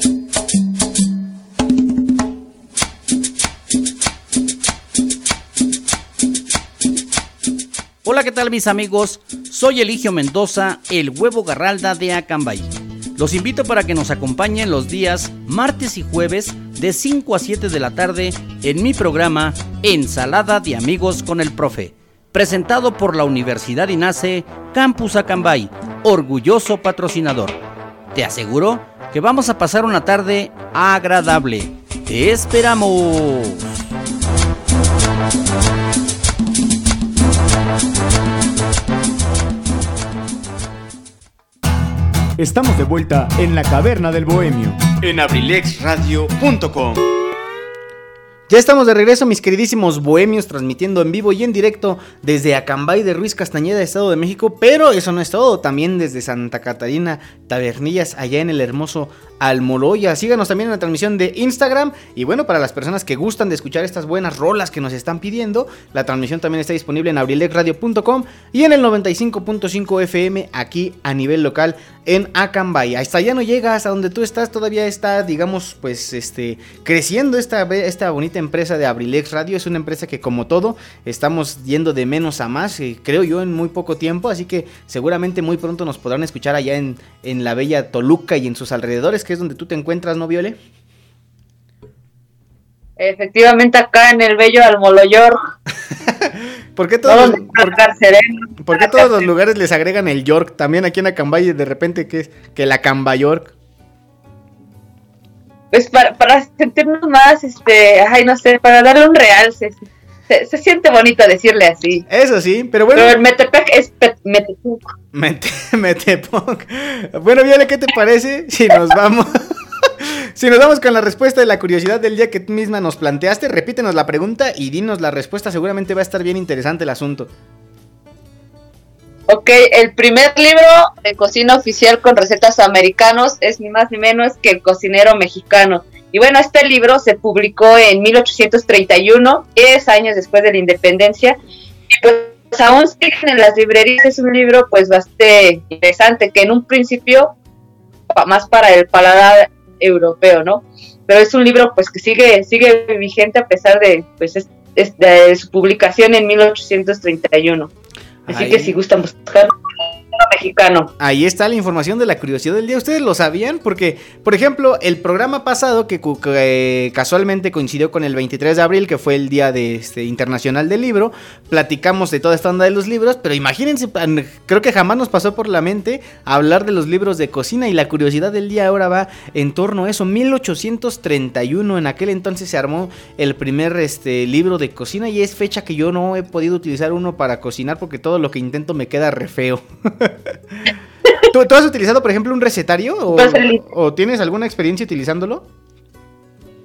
Hola, ¿qué tal mis amigos? Soy Eligio Mendoza, el huevo garralda de Acambay. Los invito para que nos acompañen los días martes y jueves de 5 a 7 de la tarde en mi programa Ensalada de Amigos con el Profe, presentado por la Universidad INACE Campus Acambay, orgulloso patrocinador. Te aseguro que vamos a pasar una tarde agradable. ¡Te esperamos! Estamos de vuelta en la caverna del bohemio. En abrilexradio.com. Ya estamos de regreso, mis queridísimos bohemios, transmitiendo en vivo y en directo desde Acambay de Ruiz Castañeda, Estado de México. Pero eso no es todo, también desde Santa Catarina, Tabernillas, allá en el hermoso Almoloya. Síganos también en la transmisión de Instagram. Y bueno, para las personas que gustan de escuchar estas buenas rolas que nos están pidiendo, la transmisión también está disponible en abrilexradio.com y en el 95.5 FM aquí a nivel local en Acambay. Hasta allá no llega, hasta donde tú estás, todavía está, digamos, pues este creciendo esta, esta bonita empresa de Abrilex Radio. Es una empresa que, como todo, estamos yendo de menos a más, eh, creo yo, en muy poco tiempo. Así que seguramente muy pronto nos podrán escuchar allá en, en la bella Toluca y en sus alrededores, que es donde tú te encuentras, ¿no, Viole? Efectivamente, acá en el bello Almoloyor. ¿Por qué todos, los, por, ¿por qué todos los lugares les agregan el York? También aquí en Acambay de repente que es que la Camba York. Pues para, para sentirnos más, este, ay, no sé, para darle un real, se, se, se siente bonito decirle así. Eso sí, pero bueno. Pero el Metepec es Metepec. Mete, Metepec. Bueno, Viole, ¿qué te parece si nos vamos? Si nos vamos con la respuesta de la curiosidad del día que tú misma nos planteaste, repítenos la pregunta y dinos la respuesta. Seguramente va a estar bien interesante el asunto. Ok, el primer libro de cocina oficial con recetas americanos es ni más ni menos que El cocinero mexicano. Y bueno, este libro se publicó en 1831, 10 años después de la independencia. Y pues aún siguen en las librerías. Es un libro pues bastante interesante que en un principio más para el paladar europeo, ¿no? Pero es un libro pues que sigue sigue vigente a pesar de pues es, es de su publicación en 1831. Así Ahí. que si gustan buscar mexicano. Ahí está la información de la curiosidad del día. ¿Ustedes lo sabían? Porque, por ejemplo, el programa pasado que, eh, casualmente coincidió con el 23 de abril, que fue el Día de, este, Internacional del Libro, platicamos de toda esta onda de los libros, pero imagínense, creo que jamás nos pasó por la mente hablar de los libros de cocina y la curiosidad del día ahora va en torno a eso. 1831, en aquel entonces se armó el primer este, libro de cocina y es fecha que yo no he podido utilizar uno para cocinar porque todo lo que intento me queda re feo. ¿Tú, tú has utilizado, por ejemplo, un recetario? O tienes alguna experiencia utilizándolo?